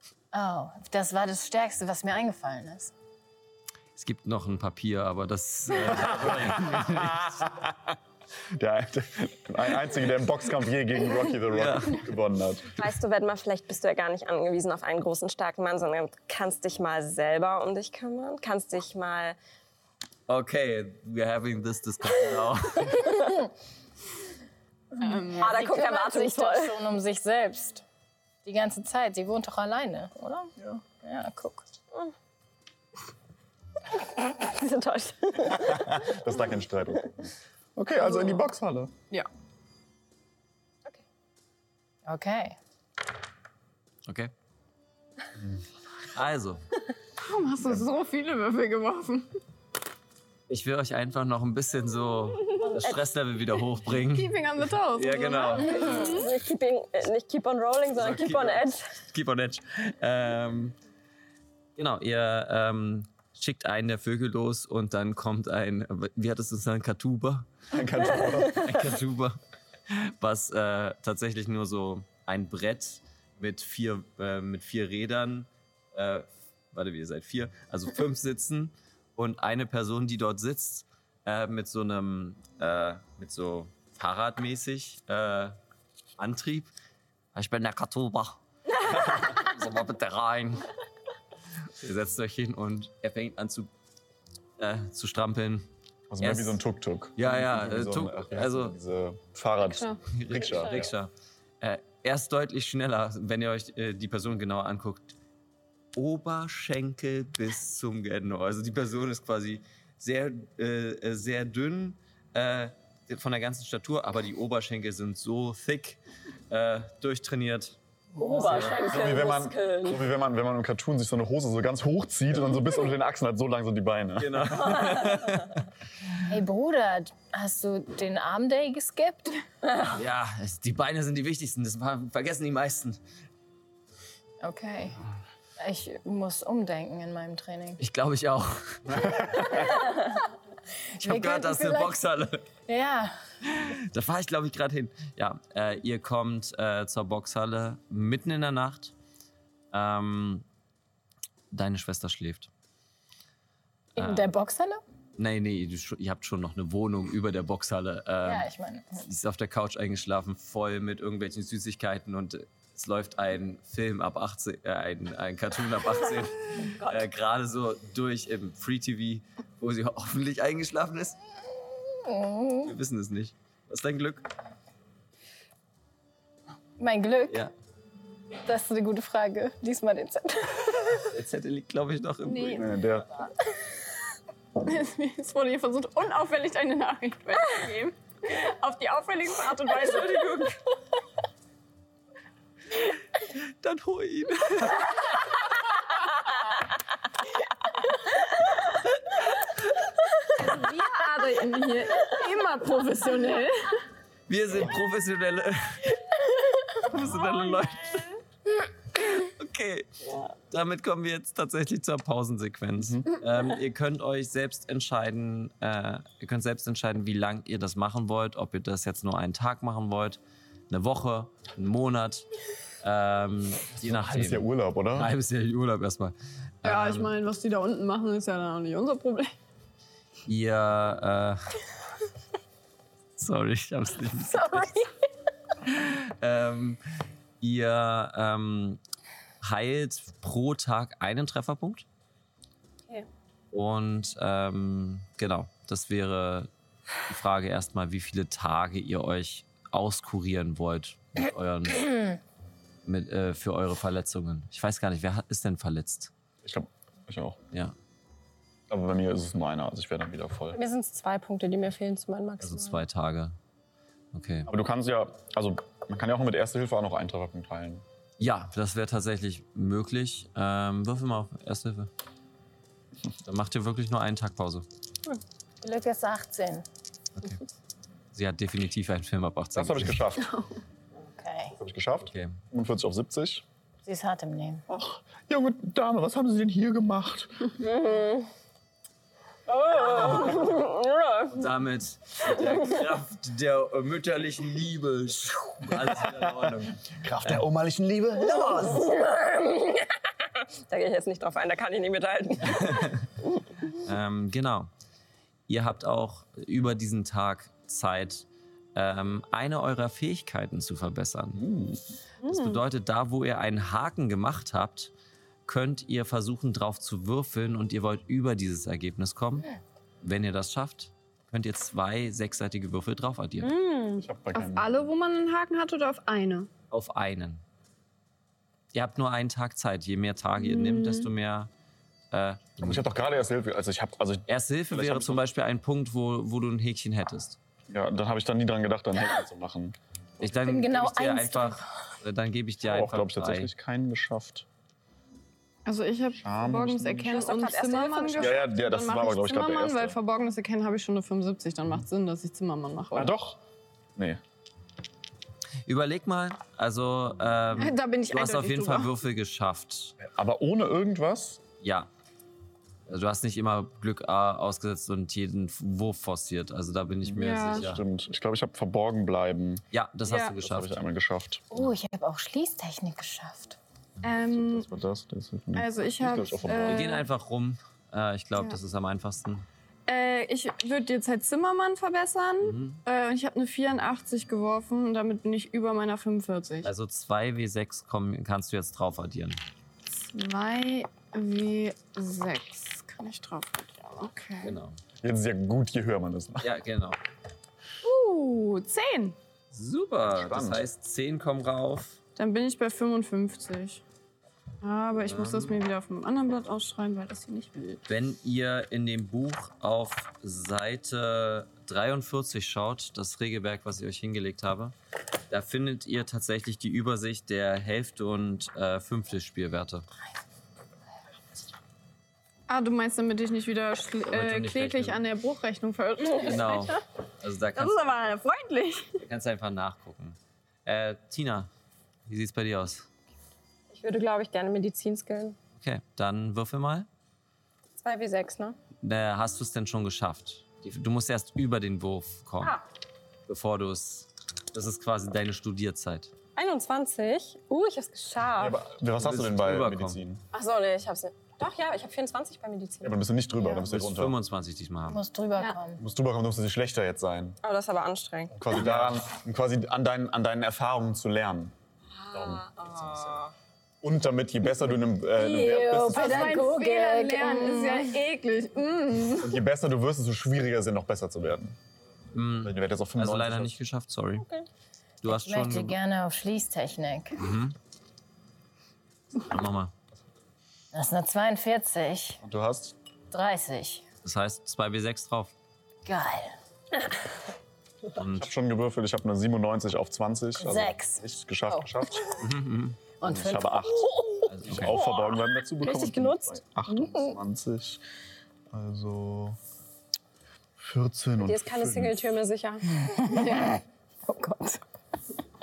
Oh, das war das Stärkste, was mir eingefallen ist. Es gibt noch ein Papier, aber das. Äh, Der, der, ein- einzige, der im Boxkampf je gegen Rocky the Rock gewonnen hat. Weißt du, Wedmar, vielleicht bist du ja gar nicht angewiesen auf einen großen, starken Mann, sondern kannst dich mal selber um dich kümmern. Kannst dich mal. okay, we're having this discussion now. ah, da guckt er mal sich doch atemvoll. schon um sich selbst. Die ganze Zeit. Sie wohnt doch alleine, oder? Ja. Ja, guck. Sie sind enttäuscht. Das lag in Streit. Okay, also in die Boxhalle. Ja. Okay. Okay. Also, Warum hast du so viele Würfel geworfen? ich will euch einfach noch ein bisschen so das Stresslevel wieder hochbringen. Keeping on the toes. ne? Ja, genau. Nicht, keeping, äh, nicht keep on rolling, sondern So, keep, keep on on- edge. Keep on edge. Ähm, genau, ihr ähm, schickt einen der Vögel los und dann kommt ein, wie hattest du es gesagt, Katuba? Dann kannst du auch noch- Ein Katuba, was äh, tatsächlich nur so ein Brett mit vier, äh, mit vier Rädern, äh, warte, wie ihr seid vier, also fünf sitzen und eine Person, die dort sitzt, äh, mit so einem, äh, mit so Fahrradmäßig äh, Antrieb. Ich bin der Katuba. so mal bitte rein. Ihr setzt euch hin und er fängt an zu, äh, zu strampeln Also mehr Erst- wie so ein Tuk-Tuk. Ja, ja, Wie äh, so ein- Tuk- ach, wie heißt also- denn Diese Fahrrad. Rikscha. Rikscha. ja. Rikscha. Äh, er ist deutlich schneller, wenn ihr euch äh, die Person genauer anguckt. Oberschenkel bis zum Ende. Also die Person ist quasi sehr, äh, äh, sehr dünn äh, von der ganzen Statur, aber die Oberschenkel sind so thick, äh, durchtrainiert. So wie wenn man, so wie wenn man, wenn man im Cartoon sich so eine Hose so ganz hoch zieht und dann so bis unter den Achseln hat, so lang sind die Beine. Genau. Hey Bruder, hast du den Armday geskippt? Ja, es, die Beine sind die wichtigsten, das ver- vergessen die meisten. Okay. Ich muss umdenken in meinem Training. Ich glaube, ich auch. ich habe Wir gehört, könnten das ist eine vielleicht- Boxhalle. Ja, Da fahre ich, glaube ich, gerade hin. Ja, äh, ihr kommt äh, zur Boxhalle mitten in der Nacht. Ähm, deine Schwester schläft. in Ah. der Boxhalle? Nee, nee, du, sch- ihr habt schon noch eine Wohnung über der Boxhalle. Ähm, Ja, ich meine. Sie ist auf der Couch eingeschlafen, voll mit irgendwelchen Süßigkeiten und äh, es läuft ein Film ab 18, äh, ein, ein Cartoon ab 18, Oh äh, gerade so durch im Free TV, wo sie hoffentlich eingeschlafen ist. Oh. Wir wissen es nicht. Was ist dein Glück? Mein Glück, Ja, das ist eine gute Frage. Diesmal den Zettel. der Zettel liegt, glaube ich, noch im Nee. Nee, der, Es wurde hier versucht, unauffällig eine Nachricht weiterzugeben. Auf die auffälligste Art und Weise. Entschuldigung. Dann hol ihn. Wir arbeiten hier immer professionell. Wir sind professionelle, professionelle Leute. Okay, damit kommen wir jetzt tatsächlich zur Pausensequenz. Ähm, ihr könnt euch selbst entscheiden, äh, ihr könnt selbst entscheiden, wie lang ihr das machen wollt, ob ihr das jetzt nur einen Tag machen wollt, eine Woche, einen Monat, ähm, je das ist ja nachdem. Urlaub, oder? Ein halbes Jahr Urlaub erstmal. Ja, Ähm. ich meine, was die da unten machen, ist ja dann auch nicht unser Problem. Ihr. Äh, sorry, ich hab's nicht. Sorry. ähm, ihr ähm, heilt pro Tag einen Trefferpunkt. Okay. Und ähm, genau, das wäre die Frage erstmal, wie viele Tage ihr euch auskurieren wollt mit euren, mit, äh, für eure Verletzungen. Ich weiß gar nicht, wer hat- ist denn verletzt? Ich glaube, ich auch. Ja, Aber bei mir ist es nur einer, also ich wäre dann wieder voll. Mir sind es zwei Punkte, die mir fehlen zu meinem also Maximum. zwei Tage. Okay. Aber du kannst ja, also man kann ja auch mit Erste Hilfe auch noch einen Trefferpunkt teilen. Ja, das wäre tatsächlich möglich. Ähm, würfel mal auf Erste Hilfe. Dann macht ihr wirklich nur einen Tag Pause. Glück ist 18. Sie hat definitiv einen Film ab 18. Das habe ich gesehen. geschafft. Das Okay. habe ich geschafft. Okay. 45 auf 70. Sie ist hart im Nehmen. Ach, junge Dame, was haben Sie denn hier gemacht? Und damit mit der Kraft der mütterlichen Liebe. schuh, Alles wieder in Ordnung. Kraft der omerlichen Liebe. Oh, Da gehe ich jetzt nicht drauf ein, da kann ich nicht mithalten. Ähm, genau. Ihr habt auch über diesen Tag Zeit, ähm, eine eurer Fähigkeiten zu verbessern. Das bedeutet, da wo ihr einen Haken gemacht habt, könnt ihr versuchen, drauf zu würfeln und ihr wollt über dieses Ergebnis kommen. Wenn ihr das schafft, könnt ihr zwei sechsseitige Würfel drauf addieren. Ich habe bei Auf keinem. alle, wo man einen Haken hat oder auf eine? Auf einen. Ihr habt nur einen Tag Zeit. Je mehr Tage ihr Mhm. nehmt, desto mehr. Äh, Aber Ich habe doch gerade Erste Hilfe. Also ich habe, also ich, Erste Hilfe Vielleicht wäre hab ich zum Beispiel ein Punkt, wo, wo du ein Häkchen hättest. ja, dann habe ich dann nie dran gedacht, dann Hacker zu machen. Ich, dann bin genau gebe ich dir eins einfach, äh, dann gebe ich dir Ja, auch einfach glaube ich drei. tatsächlich keinen geschafft. Also ich habe Charme hab ich verborgenes nicht. Erkennen hast doch und grad erste Hilfe Zimmermann geschrieben. Ja, ja, ja das Dann mach war aber glaube ich gerade der Zimmermann, weil erste. verborgenes Erkennen habe ich schon eine 75, dann macht Sinn, dass ich Zimmermann mache. Ah, oder? doch. Nee. Überleg mal, also ähm, Da bin ich du hast auf eindeutig jeden Fall drüber. Würfel geschafft. Aber ohne irgendwas? Ja. Also Du hast nicht immer Glück A ausgesetzt und jeden F- Wurf forciert. Also da bin ich mir Ja. sicher. Stimmt. Ich glaube, ich habe verborgen bleiben. Ja, das Ja. hast du Das habe ich geschafft. einmal geschafft. Oh, ich habe auch Schließtechnik geschafft. Ähm, Das war das. das ist also ich glaub, habe, ich auch von Wir Morgen. gehen äh, einfach rum. Äh, ich glaube, Ja. das ist am einfachsten. äh, ich würde jetzt halt Zimmermann verbessern. Mhm. Äh, und ich habe eine 84 geworfen und damit bin ich über meiner 45. Also 2W6 kommen, kannst du jetzt drauf addieren. 2 W6 kann ich drauf. Okay. Genau. Jetzt ist ja gut, je höher man ist. ne? Ja, genau. Uh, 10. Super. Das Spannend. heißt, 10 kommen rauf. Dann bin ich bei 55. Aber ich muss das mir wieder auf dem anderen Blatt ausschreiben, weil das hier nicht will. Wenn ihr in dem Buch auf Seite 43 schaut, das Regelwerk, was ich euch hingelegt habe, da findet ihr tatsächlich die Übersicht der Hälfte und äh, Fünfte Spielwerte. Ah, du meinst, damit ich nicht wieder schl- Damit du äh, nicht kläglich rechnen. an der Bruchrechnung veröffentliche? Genau. Also da Das kannst, ist aber freundlich. kannst du einfach nachgucken. Äh, Tina, wie sieht's bei dir aus? Ich würde, glaube ich, gerne Medizin skillen. Okay, dann würfel mal. 2W6, ne? Na, hast du es denn schon geschafft? Die- Du musst erst über den Wurf kommen, Ah. bevor du es. Das ist quasi deine Studierzeit. 21. Uh, ich hab's Ja, geschafft. aber was hast du bist denn bei drüberkommen. Medizin? Ach so, nee, ich hab's nicht. Doch, ja, ich hab 24 bei Medizin. Ja, aber dann bist du nicht drüber, dann bist Du du musst runter. 25 diesmal haben. Muss drüber kommen. Du musst drüber kommen, dann musst du schlechter jetzt sein. Aber das ist aber anstrengend. Um Ah. Quasi daran, um quasi an deinen, an deinen Erfahrungen zu lernen. Darum geht's ein bisschen. Ah. Und damit, je besser du in einem, äh, einem Wert bist, Pädagogik. Fehler lernen ist ja eklig. Mm. und je besser du wirst, desto schwieriger ist es, noch besser zu werden. Mm. Ich werde jetzt auf 95 Also leider nicht geschafft, sorry. Du hast Ich schon. möchte gerne auf Schließtechnik. Mach mal. Das ist eine 42, Du hast 30. Das heißt 2W6 drauf. Geil. ich hab schon gewürfelt, ich habe eine 97 auf 20. Also Sechs. Nicht Oh. geschafft, geschafft. Und Ich fünf. habe 8. Also, Ich okay. auch verborgen bleiben dazu bekommen. Richtig genutzt. 28. Also 14 und Hier ist keine fünf. Singletür mehr sicher. Oh Gott.